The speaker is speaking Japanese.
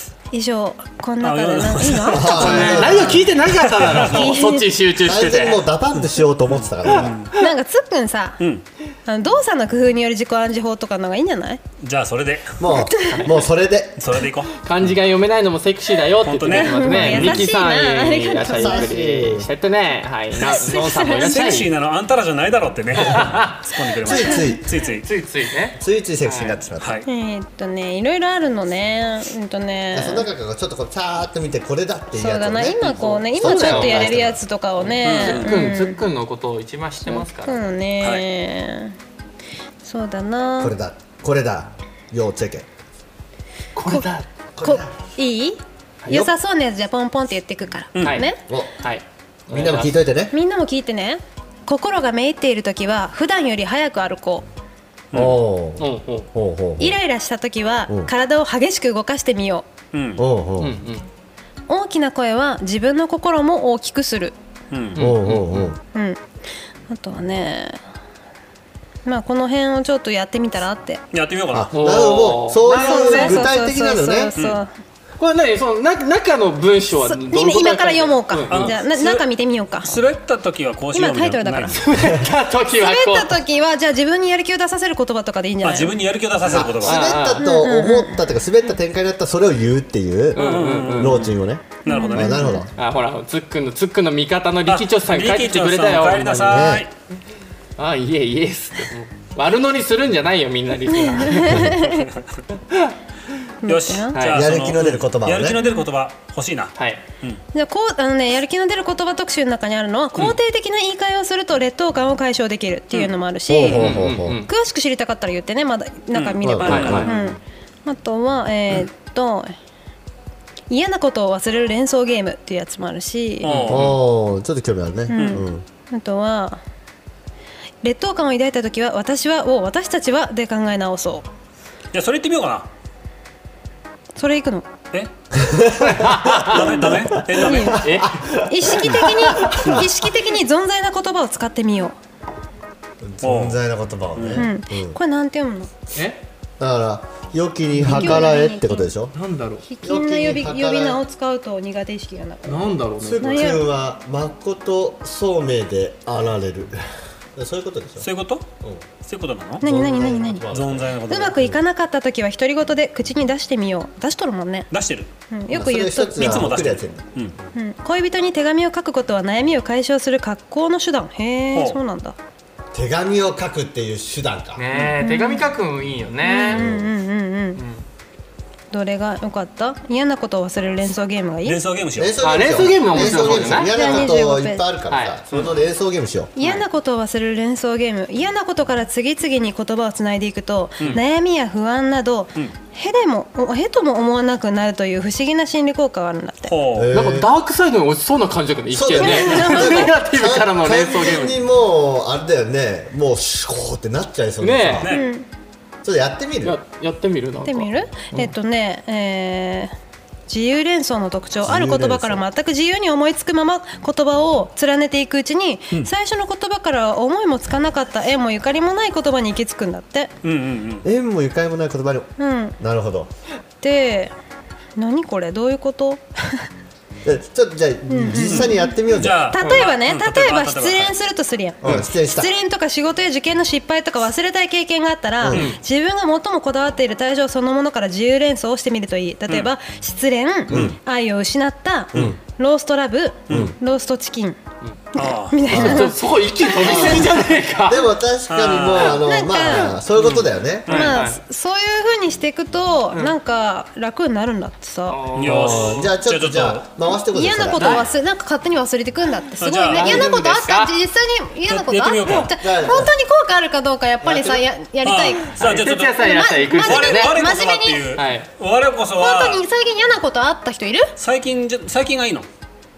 以上この中であ何いいのラジオ聞いてなかっただ ろもうそっちに集中し最てて初もうダパンとしようと思ってたからね なんかつっくんさ、あの動作の工夫による自己暗示法とかの方がいいんじゃないじゃあそれでもうもうそれでそれでいこう漢字が読めないのもセクシーだよって言ってくれてますね本当ねミキさん優しいいならっしあゃいりゆがとうっくりしてって ねはいなノンさんもいらっセしゃいクシーつなのあんたらじゃないだろうってね突っ込んでくれまついしついたついついいついねついついセクシーになってしまった、はいえーっとねいろいろあるのねうんとねその中からちょっとこうさーっと見てこれだっていうそうやつだをなね今こうね今ちょっとやれるやつとかをねつっくんつっくんのことを一番知ってますかうらんねそうだなこれだこれだ要チェケこれだこれこだいいいよ良さそうなやつじゃあポンポンって言ってくかんらねおはいみんなも聞いといてねみんなも聞いてね心がめいっている時は普段より早く歩こうおおうんうほんうほうほうイライラした時はうん体を激しく動かしてみよううんおうおううん大きな声は自分の心も大きくするうんおうおうおううん、あとはねまあこの辺をちょっとやってみたらってやってみようかあななるほどそうそいうう具体的なのねそうそうそうこれ何そのな中の文章はどそうういう今こと今から読もうか、んんじゃああなす中見てみようか滑滑った時はこうしようみたいな今タイトルだからなる滑った時は こうった時はじゃあ自分にやる気を出させる言葉とかでいいんじゃあない自分にやる気を出させる言葉滑ったと思ったというか滑った展開だったらそれを言うっていうローチンをねなるほどねあなるほどあほらつっくんのつっくんの味方の力長さん帰あってきてくれたよ力長さんお帰りなさいねあいえいえっすってもう悪乗りするんじゃないよみんなリスナーよし、はいじゃあやる気の出る言葉をねやる気の出る言葉欲しいな。はいじゃあこうあのねやる気の出る言葉特集の中にあるのは肯定的な言い換えをすると劣等感を解消できるっていうのもあるほし、うほうほうほう詳しく知りたかったら言ってねまだ中見ればあるから、ううんんあとはえーっと、嫌なことを忘れる連想ゲームっていうやつもあるし、おおおちょっと興味あるねうんあとは劣等感を抱いた時は私はを私たちはで考え直そうじゃあそれ言ってみようかそれいくのな。え？ダメダメ。えダメ。え意識的 に意識的に存在な言葉を使ってみよ存在な言葉をう、うねんこれなんて読むのえだから良きに計らえってことでしょなんだろう卑近な呼び呼呼び名び名を使うと苦手意識がなくなるなんだろうつっねくんは誠聡明であられるそういうことでしょそういうこと？そういうことなの？何何何何存在の言う葉。まくいかなかった時は独り言で口に出してみよう出しとるもんね、出してる。うん、よく言うそれと一ついつもは出送しるてやるつやんだうん。うん、恋人に手紙を書くことは悩みを解消する格好の手段へほえうそうなんだ手紙を書くっていう手段かねえ手紙書くのいいようねんうんうんうんどれが良かった嫌なことを忘れる連想ゲームがいい連想ゲームしよ連う。想ゲームあ連想ゲームは面白そうだよね嫌なこといっぱいあるかはらいさその連想ゲームしよう嫌なことを忘れる連想ゲーム嫌なことから次々に言葉をつないでいくと、悩みや不安など、へでもおへとも思わなくなるという不思議な心理効果があるんだってほう。なんかダークサイドに落ちそうな感じだけど一見ねそうだネガティ ブからの連想ゲー完ム全にもうあれだよねもうシュコーってなっちゃいそうなさねね。ちょっとやってみるややってみるなんやっかてみる、えっとね、えー自由連想の特徴ある言葉から全く自由に思いつくまま言葉を連ねていくうちに、最初の言葉から思いもつかなかった縁もゆかりもない言葉に行き着くんだって。うんうんうん。縁もゆかりもない言葉にうん、なるほどで何これどういうことえちょっとじゃあ実際にやってみようじじゃゃああ。例えばね、うん例えば失恋するとするやん、うん失礼した失恋とか仕事や受験の失敗とか忘れたい経験があったら、自分が最もこだわっている対象そのものから自由連想をしてみるといい例えば、失恋、愛を失った、ローストラブ、ローストチキン、ああみたいなちょっとそこ一気に飛びすぎじゃねえかでも確かにもうあなのんかまあそういうことだよね、はまいはあいそそういう風にしていくと、なんか楽になるんだってさよしじゃあちょっとじゃあ回してください嫌なことを忘れなんか勝手に忘れてくんだってすごじゃいあね嫌なことあったやっっててみ実際に嫌なことやあってっみたようかじゃあ本当に効果あるかどうかやっぱりさややりたいああさあじゃあちょっ哲と也さんやったら行く人我ね我こそはっていう、はい我こそ本当はに最近嫌なことあった人いる最近じゃ最近がいいの